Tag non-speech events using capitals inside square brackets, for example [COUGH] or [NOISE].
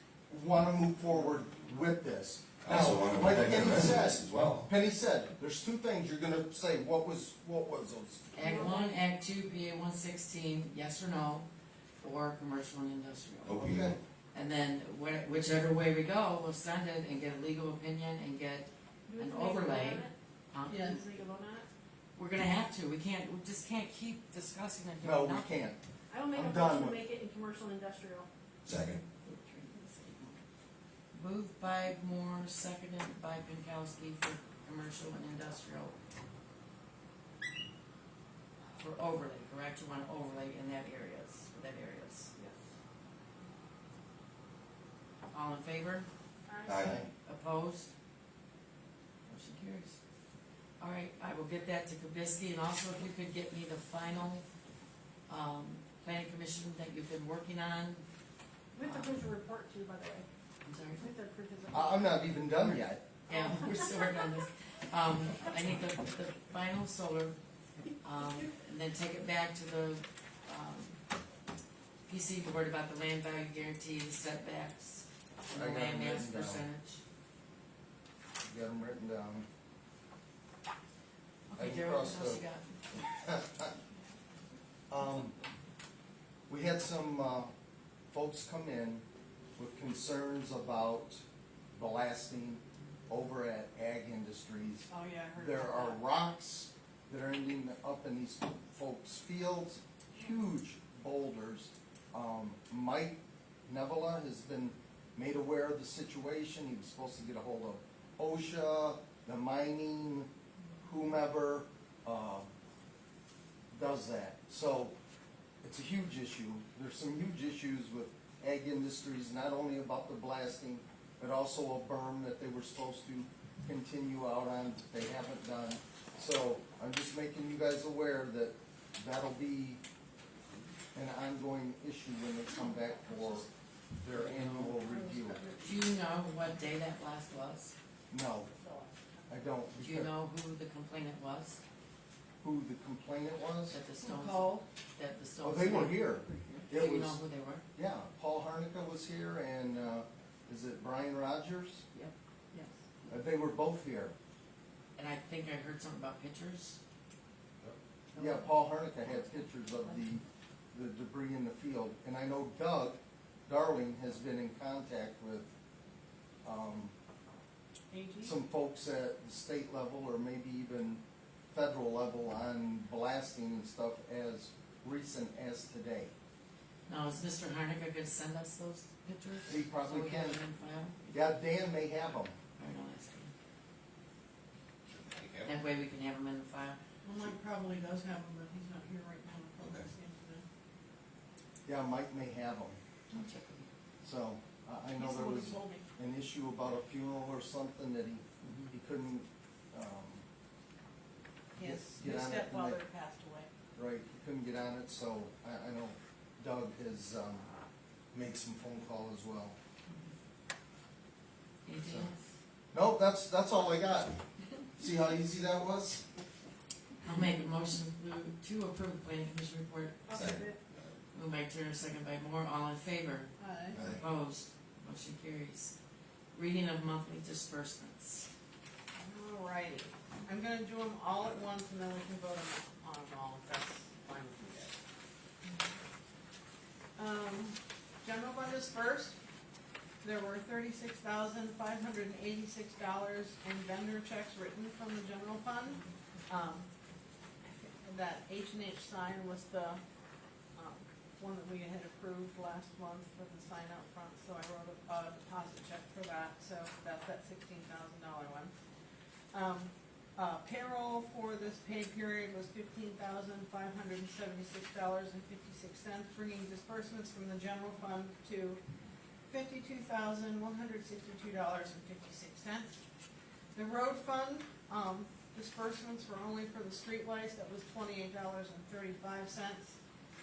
wanna move forward with this. I also Now, wanna like protect the Penny residents said- as well. Penny said, there's two things you're gonna say, what was, what was those? Act one, act two, PA one sixteen, yes or no, for commercial and industrial. Opioid. Okay. And then wh- whichever way we go, we'll send it and get a legal opinion and get, Do we An have to make a vote overlay. on it? um, Do we have to make a vote on it? we're gonna have to, we can't, we just can't keep discussing it. No, we can't. I will make I'm a done motion to with- make it in commercial and industrial. Second. Moved by Moore, seconded by Pinkowski for commercial and industrial. For overlay, correct, you want overlay in that areas, for that areas. Yes. All in favor? Aye. Opposed? Motion carries. All right, I will get that to Kabisky, and also if you could get me the final, um, planning commission that you've been working on, We have to approve your report too, by the way. I'm sorry. We have to approve his I, report. I'm not even done yet. Yeah, [LAUGHS] we're still working on this. Um, I need the, the final solar, um, and then take it back to the, um, PC board about the land value guarantee, the setbacks, I and got the it land mass written down. percentage. Got them written down. I Okay, Darryl, what crossed else out. you got? [LAUGHS] Um, we had some, uh, folks come in with concerns about blasting over at Ag Industries. Oh, yeah, I There are rocks that are ending up in these folks' fields, huge boulders. Um, Mike Nevela has been made aware of the situation, he was supposed to get a hold of OSHA, the mining, whomever, uh, does that. So, it's a huge issue, there's some huge issues with ag industries, not only about the blasting, but also a berm that they were supposed to continue out on, that they haven't done. So, I'm just making you guys aware that that'll be an ongoing issue when they come back for their annual review. Do you know what day that blast was? No, I don't, Do you because know who the complainant was, who the complainant was? that the stones, that the Oh, stones? they were here. Do It you know was, who they were? yeah, Paul Harnica was here and, uh, is it Brian Rogers? Yes. Uh, They were both here. And I think I heard something about pictures. Yeah, Paul Hernica had pictures of the, the debris in the field, and I know Doug Darling has been in contact with, um, some folks at the state level or maybe even federal level on blasting and stuff as recent as today. Now, is Mr. Harnica gonna send us those pictures? He probably So we have can. them in file? Yeah, Dan may have them. I don't know, that's good. That way we can have them in the file. Well, Mike probably does have them, but he's not here right now. I'll probably see Okay. him today. Yeah, Mike may have them. I'll check with you. So, I, I know He's the there one was who told me. an issue about a funeral or something that he, he couldn't, um, His, Get his on it and stepfather make- passed away. Right, he couldn't get on it, so I, I know Doug has, um, made some phone call as well. Anything So- else? Nope, that's, that's all I got. See how easy that was? I'll make a motion to- to approve the planning commission report. I'll Second. second it. Moved by Turner, second by Moore, all in favor? Aye. Aye. Opposed? Motion carries. Reading of monthly disbursements. Alrighty, I'm gonna do them all at once and then we can vote on them all, if that's fine with you guys. Um, general fund is first. There were thirty-six thousand five hundred and eighty-six dollars in vendor checks written from the general fund. Um, that H and H sign was the, um, one that we had approved last month for the sign out front, so I wrote a, a deposit check for that, so that's that sixteen thousand dollar one. Um, uh, payroll for this pay period was fifteen thousand five hundred and seventy-six dollars and fifty-six cents, bringing disbursements from the general fund to fifty-two thousand one hundred sixty-two dollars and fifty-six cents. The road fund, um, disbursements were only for the streetlights, that was twenty-eight dollars and thirty-five cents.